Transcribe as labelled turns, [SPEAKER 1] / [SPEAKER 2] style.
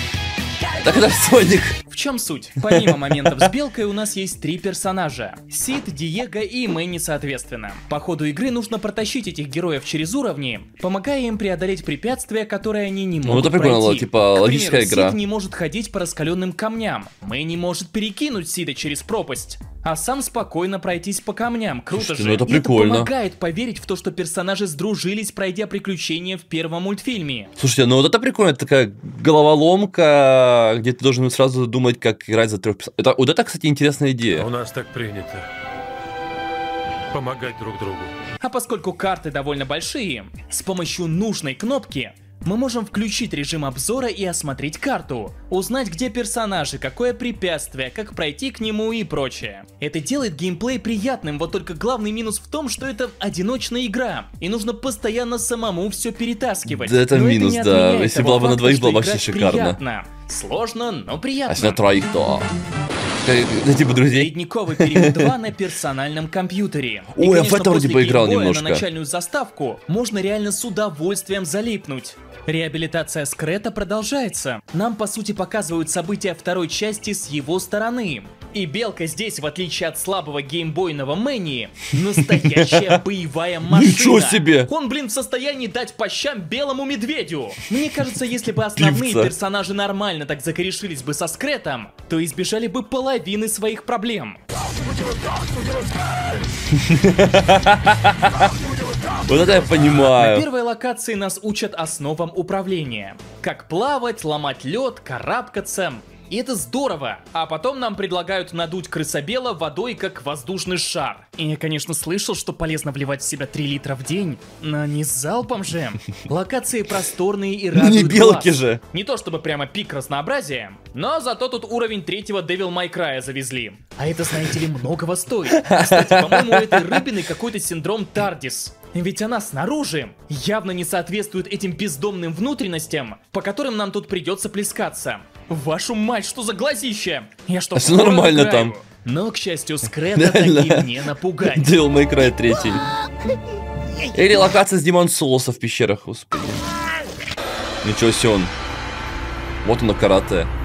[SPEAKER 1] это Соник.
[SPEAKER 2] В чем суть? Помимо моментов с белкой у нас есть три персонажа. Сид, Диего и Мэнни соответственно. По ходу игры нужно протащить этих героев через уровни, помогая им преодолеть препятствия, которые они не могут
[SPEAKER 1] это прикольно,
[SPEAKER 2] пройти.
[SPEAKER 1] типа,
[SPEAKER 2] К
[SPEAKER 1] логическая
[SPEAKER 2] примеру,
[SPEAKER 1] игра.
[SPEAKER 2] Сид не может ходить по раскаленным камням. Мэнни может перекинуть Сида через пропасть. А сам спокойно пройтись по камням. Круто
[SPEAKER 1] Слушайте,
[SPEAKER 2] же.
[SPEAKER 1] ну это
[SPEAKER 2] И
[SPEAKER 1] прикольно.
[SPEAKER 2] помогает поверить в то, что персонажи сдружились, пройдя приключения в первом мультфильме.
[SPEAKER 1] Слушайте, ну вот это прикольно, это такая головоломка, где ты должен сразу думать, как играть за трех персонажей. Это, вот это, кстати, интересная
[SPEAKER 3] У
[SPEAKER 1] идея.
[SPEAKER 3] нас так принято. Помогать друг другу.
[SPEAKER 2] А поскольку карты довольно большие, с помощью нужной кнопки мы можем включить режим обзора и осмотреть карту, узнать, где персонажи, какое препятствие, как пройти к нему и прочее. Это делает геймплей приятным, вот только главный минус в том, что это одиночная игра, и нужно постоянно самому все перетаскивать.
[SPEAKER 1] Да, это
[SPEAKER 2] Но
[SPEAKER 1] минус,
[SPEAKER 2] не
[SPEAKER 1] да. Если была бы на двоих, было бы вообще шикарно.
[SPEAKER 2] приятно. Сложно, но приятно.
[SPEAKER 1] А если на троих, то... Ну, типа друзей.
[SPEAKER 2] Ледниковый период 2 на персональном компьютере. И,
[SPEAKER 1] Ой, а в
[SPEAKER 2] конечно,
[SPEAKER 1] это вроде поиграл немножко.
[SPEAKER 2] на начальную заставку можно реально с удовольствием залипнуть. Реабилитация Скрета продолжается. Нам, по сути, показывают события второй части с его стороны. И Белка здесь, в отличие от слабого геймбойного Мэнни, настоящая боевая машина.
[SPEAKER 1] Ничего себе!
[SPEAKER 2] Он, блин, в состоянии дать по щам белому медведю. Мне кажется, если бы основные
[SPEAKER 1] Певца.
[SPEAKER 2] персонажи нормально так закорешились бы со скретом, то избежали бы половины своих проблем.
[SPEAKER 1] Вот это я
[SPEAKER 2] На
[SPEAKER 1] понимаю.
[SPEAKER 2] первой локации нас учат основам управления. Как плавать, ломать лед, карабкаться. И это здорово. А потом нам предлагают надуть крысобела водой, как воздушный шар. И я, конечно, слышал, что полезно вливать в себя 3 литра в день, но не залпом же. Локации просторные и радуют
[SPEAKER 1] не белки
[SPEAKER 2] глаз.
[SPEAKER 1] же.
[SPEAKER 2] Не то чтобы прямо пик разнообразия, но зато тут уровень третьего Devil May Cry завезли. А это, знаете ли, многого стоит. Кстати, по-моему, у этой рыбины какой-то синдром Тардис. Ведь она снаружи явно не соответствует этим бездомным внутренностям, по которым нам тут придется плескаться. Вашу мать, что за глазище? Я что,
[SPEAKER 1] всё
[SPEAKER 2] в хоррор
[SPEAKER 1] нормально там.
[SPEAKER 2] Но, к счастью, Скрета таким не напугать.
[SPEAKER 1] Devil May Cry 3. Или локация с Демон Солоса в пещерах, господи. Ничего себе он. Вот оно карате.